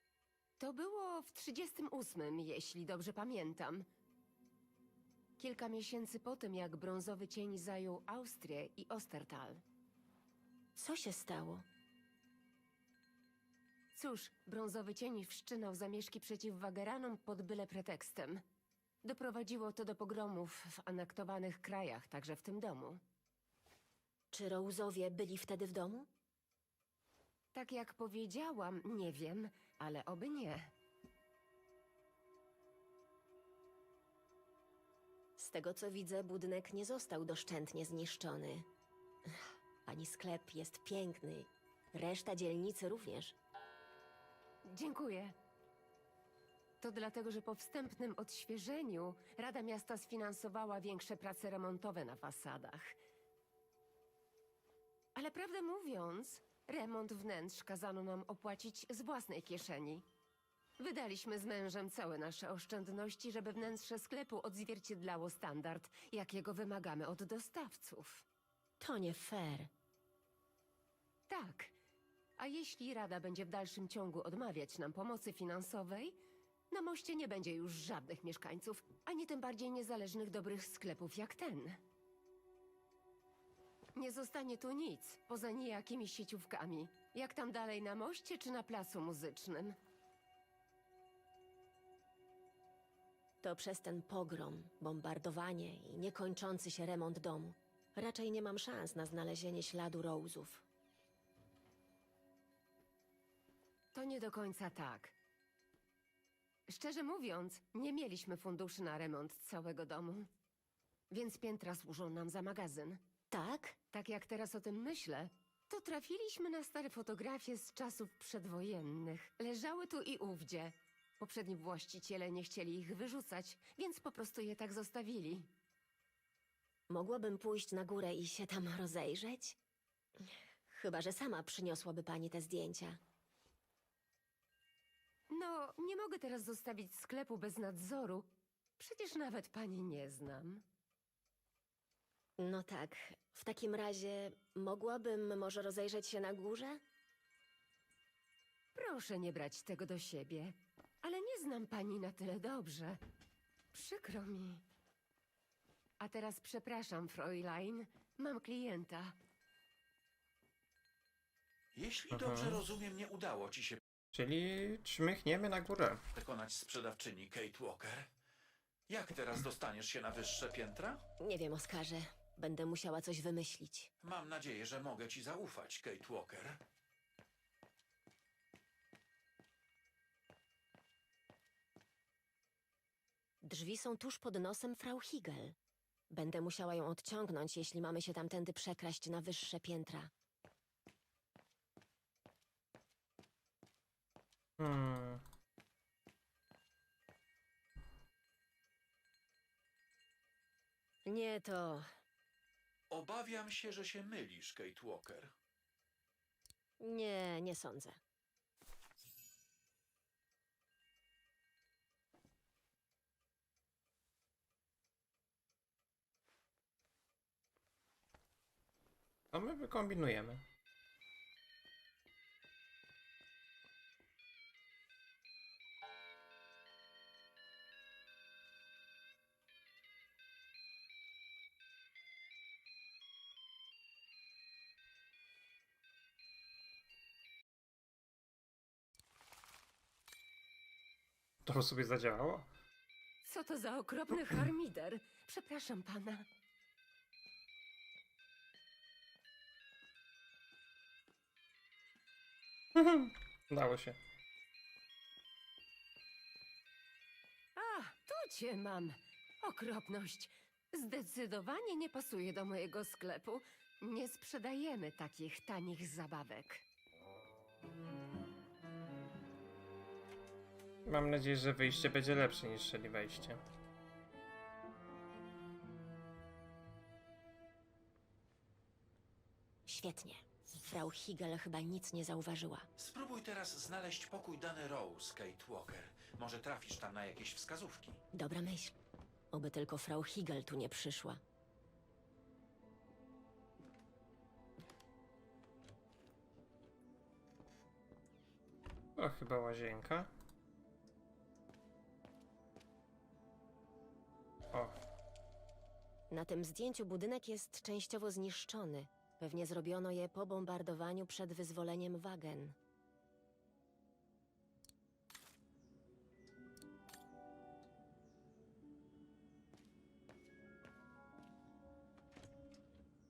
To było w 38, jeśli dobrze pamiętam. Kilka miesięcy po tym, jak brązowy cień zajął Austrię i Ostertal. Co się stało? Cóż, brązowy cień wszczynał zamieszki przeciw Wageranom pod byle pretekstem. Doprowadziło to do pogromów w anektowanych krajach, także w tym domu. Czy Rose'owie byli wtedy w domu? Tak jak powiedziałam, nie wiem, ale oby nie. Z tego co widzę, budynek nie został doszczętnie zniszczony. Ech, Pani sklep jest piękny. Reszta dzielnicy również. Dziękuję. To dlatego, że po wstępnym odświeżeniu Rada Miasta sfinansowała większe prace remontowe na fasadach. Ale prawdę mówiąc, remont wnętrz kazano nam opłacić z własnej kieszeni. Wydaliśmy z mężem całe nasze oszczędności, żeby wnętrze sklepu odzwierciedlało standard, jakiego wymagamy od dostawców. To nie fair. Tak. A jeśli Rada będzie w dalszym ciągu odmawiać nam pomocy finansowej, na moście nie będzie już żadnych mieszkańców, ani tym bardziej niezależnych dobrych sklepów jak ten. Nie zostanie tu nic, poza nijakimi sieciówkami. Jak tam dalej na moście czy na placu muzycznym? To przez ten pogrom, bombardowanie i niekończący się remont domu. Raczej nie mam szans na znalezienie śladu Rose'ów. To nie do końca tak. Szczerze mówiąc, nie mieliśmy funduszy na remont całego domu. Więc piętra służą nam za magazyn. Tak? Tak jak teraz o tym myślę, to trafiliśmy na stare fotografie z czasów przedwojennych. Leżały tu i ówdzie. Poprzedni właściciele nie chcieli ich wyrzucać, więc po prostu je tak zostawili. Mogłabym pójść na górę i się tam rozejrzeć? Chyba, że sama przyniosłaby pani te zdjęcia. No, nie mogę teraz zostawić sklepu bez nadzoru. Przecież nawet pani nie znam. No tak. W takim razie mogłabym może rozejrzeć się na górze? Proszę nie brać tego do siebie, ale nie znam pani na tyle dobrze. Przykro mi. A teraz przepraszam, Fräulein. Mam klienta. Jeśli dobrze rozumiem, nie udało ci się Czyli czmychniemy na górę. przekonać sprzedawczyni Kate Walker. Jak teraz dostaniesz się na wyższe piętra? Nie wiem, Oskarze. Będę musiała coś wymyślić. Mam nadzieję, że mogę ci zaufać, Kate Walker. Drzwi są tuż pod nosem Frau Higel. Będę musiała ją odciągnąć, jeśli mamy się tamtędy przekraść na wyższe piętra. Hmm. Nie to. Obawiam się, że się mylisz, Kate Walker. Nie, nie sądzę. To my wykombinujemy. To sobie zadziałało? Co to za okropny harmider? Przepraszam pana. Udało się. A, tu cię mam. Okropność. Zdecydowanie nie pasuje do mojego sklepu. Nie sprzedajemy takich tanich zabawek. Mam nadzieję, że wyjście będzie lepsze niż szeli wejście. Świetnie. Frau Higel chyba nic nie zauważyła. Spróbuj teraz znaleźć pokój dany Rose, Kate Walker. Może trafisz tam na jakieś wskazówki. Dobra myśl. Oby tylko Frau Higel tu nie przyszła. To chyba łazienka. O, Na tym zdjęciu budynek jest częściowo zniszczony. Pewnie zrobiono je po bombardowaniu przed wyzwoleniem Wagen.